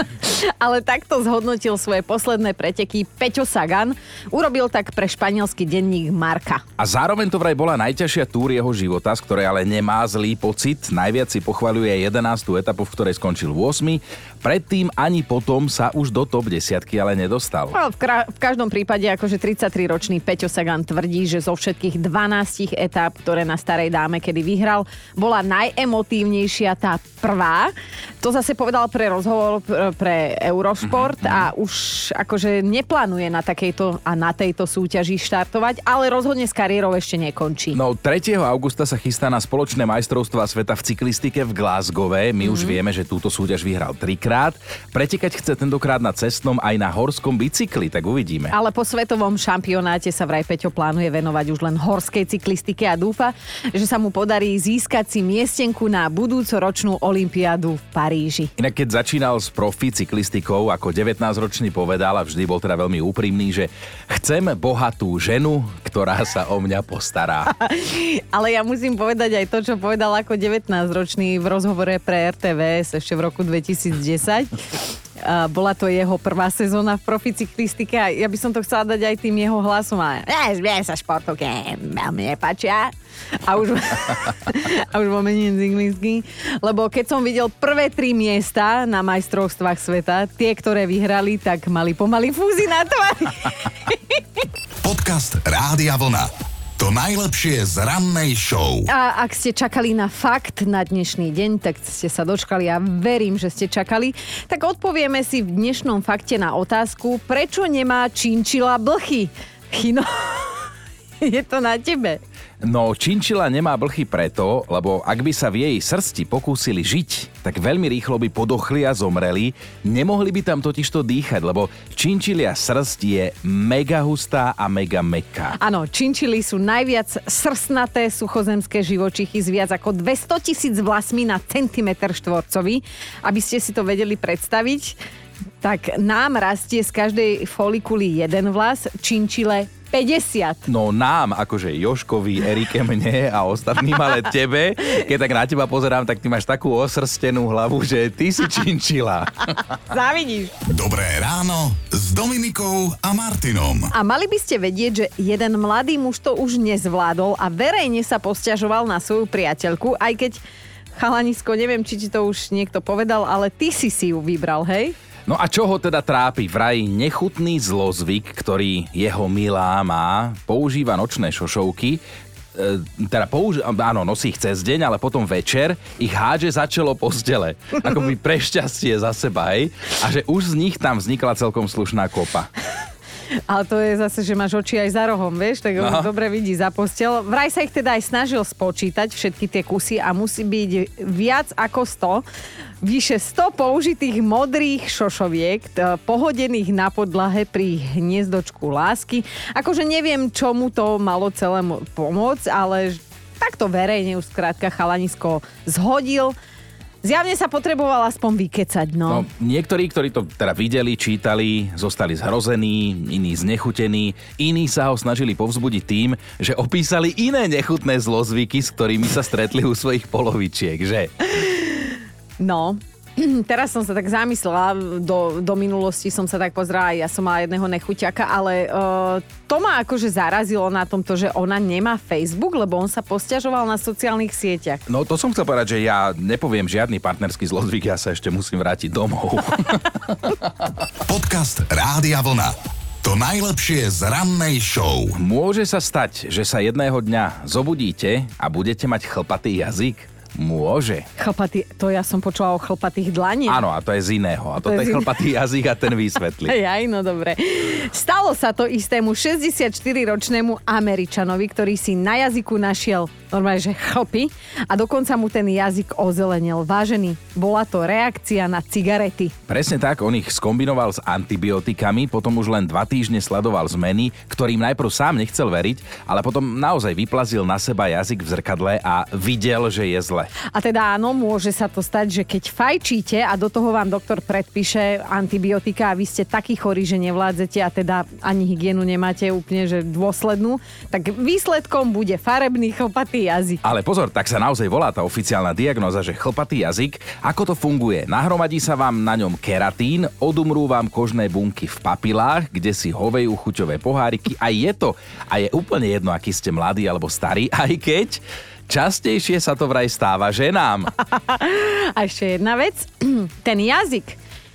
Ale takto zhodnotil svoje posledné preteky Peťo Sagan. Urobil tak pre španielský denník Marka. A zároveň to vraj bola najťažšia túr jeho života, z ktorej ale nemá zlý pocit. Najviac si pochvaľuje 11. etapu, v ktorej skončil 8. Predtým ani potom sa už do top 10 ale nedostal. No, v, kra- v každom prípade akože 33-ročný Peťo Sagan tvrdí, že zo všetkých 12 etap, ktoré na starej dáme kedy vyhral, bola najemotívnejšia tá prvá. To zase povedal pre rozhovor, pre Eurošport Mhm, a už akože neplánuje na takejto a na tejto súťaži štartovať, ale rozhodne s kariérou ešte nekončí. No 3. augusta sa chystá na spoločné majstrovstvá sveta v cyklistike v Glasgowe. My už vieme, že túto súťaž vyhral trikrát. Pretekať chce tentokrát na cestnom aj na horskom bicykli, tak uvidíme. Ale po svetovom šampionáte sa vraj Peťo plánuje venovať už len horskej cyklistike a dúfa, že sa mu podarí získať si miestenku na budúcoročnú olympiádu v Paríži. Inak keď začínal s profi cyklistikou, ako 19-ročný povedal a vždy bol teda veľmi úprimný, že chcem bohatú ženu, ktorá sa o mňa postará. Ale ja musím povedať aj to, čo povedal ako 19-ročný v rozhovore pre RTVS ešte v roku 2010. A bola to jeho prvá sezóna v profi cyklistike a ja by som to chcela dať aj tým jeho hlasom. A ja sa športovke veľmi nepáčia. A už, a už momením cyklistky. Lebo keď som videl prvé tri miesta na majstrovstvách sveta, tie, ktoré vyhrali, tak mali pomaly fúzy na tvári. Podcast Rádia Vlna. To najlepšie z rannej show. A ak ste čakali na fakt na dnešný deň, tak ste sa dočkali a verím, že ste čakali. Tak odpovieme si v dnešnom fakte na otázku, prečo nemá činčila blchy. Chino, je to na tebe. No, činčila nemá blchy preto, lebo ak by sa v jej srsti pokúsili žiť, tak veľmi rýchlo by podochli a zomreli. Nemohli by tam totižto dýchať, lebo činčilia srst je mega hustá a mega meká. Áno, činčily sú najviac srsnaté suchozemské živočichy s viac ako 200 tisíc vlasmi na centimetr štvorcový. Aby ste si to vedeli predstaviť, tak nám rastie z každej folikuly jeden vlas, činčile 50. No nám, akože Joškovi, Erike, mne a ostatným, ale tebe, keď tak na teba pozerám, tak ty máš takú osrstenú hlavu, že ty si činčila. Závidíš. Dobré ráno s Dominikou a Martinom. A mali by ste vedieť, že jeden mladý muž to už nezvládol a verejne sa posťažoval na svoju priateľku, aj keď chalanisko, neviem, či ti to už niekto povedal, ale ty si si ju vybral, hej? No a čo ho teda trápi? Vraj nechutný zlozvyk, ktorý jeho milá má, používa nočné šošovky, e, teda použi- áno, nosí ich cez deň, ale potom večer ich hádže za čelo postele. Ako by pre šťastie za seba, hej? A že už z nich tam vznikla celkom slušná kopa. Ale to je zase, že máš oči aj za rohom, vieš, tak on Aha. dobre vidí za postel. Vraj sa ich teda aj snažil spočítať, všetky tie kusy a musí byť viac ako 100. Vyše 100 použitých modrých šošoviek, pohodených na podlahe pri hniezdočku lásky. Akože neviem, čomu to malo celému pomôcť, ale takto verejne už skrátka chalanisko zhodil. Zjavne sa potreboval aspoň vykecať, No, no. niektorí, ktorí to teda videli, čítali, zostali zhrození, iní znechutení, iní sa ho snažili povzbudiť tým, že opísali iné nechutné zlozvyky, s ktorými sa stretli u svojich polovičiek, že? No, teraz som sa tak zamyslela, do, do minulosti som sa tak pozerala, ja som mala jedného nechuťaka, ale uh, to ma akože zarazilo na tomto, že ona nemá Facebook, lebo on sa posťažoval na sociálnych sieťach. No to som chcel povedať, že ja nepoviem žiadny partnerský zlozvyk, ja sa ešte musím vrátiť domov. Podcast Rádia Vlna. To najlepšie z rannej show. Môže sa stať, že sa jedného dňa zobudíte a budete mať chlpatý jazyk? Môže. Chlpatý, to ja som počula o chlpatých dlaniach. Áno, a to je z iného. A To to je je chlpatý jazyk a ten vysvetlí. Aj, no dobre. Stalo sa to istému 64-ročnému Američanovi, ktorý si na jazyku našiel normálne, že chlpy a dokonca mu ten jazyk ozelenil. Vážený, bola to reakcia na cigarety. Presne tak, on ich skombinoval s antibiotikami, potom už len dva týždne sledoval zmeny, ktorým najprv sám nechcel veriť, ale potom naozaj vyplazil na seba jazyk v zrkadle a videl, že je zle. A teda áno, môže sa to stať, že keď fajčíte a do toho vám doktor predpíše antibiotika a vy ste takí chorí, že nevládzete a teda ani hygienu nemáte úplne že dôslednú, tak výsledkom bude farebný chlpatý jazyk. Ale pozor, tak sa naozaj volá tá oficiálna diagnoza, že chlpatý jazyk. Ako to funguje? Nahromadí sa vám na ňom keratín, odumrú vám kožné bunky v papilách, kde si hovejú chuťové poháriky a je to. A je úplne jedno, aký ste mladí alebo starí, aj keď častejšie sa to vraj stáva ženám. A ešte jedna vec, ten jazyk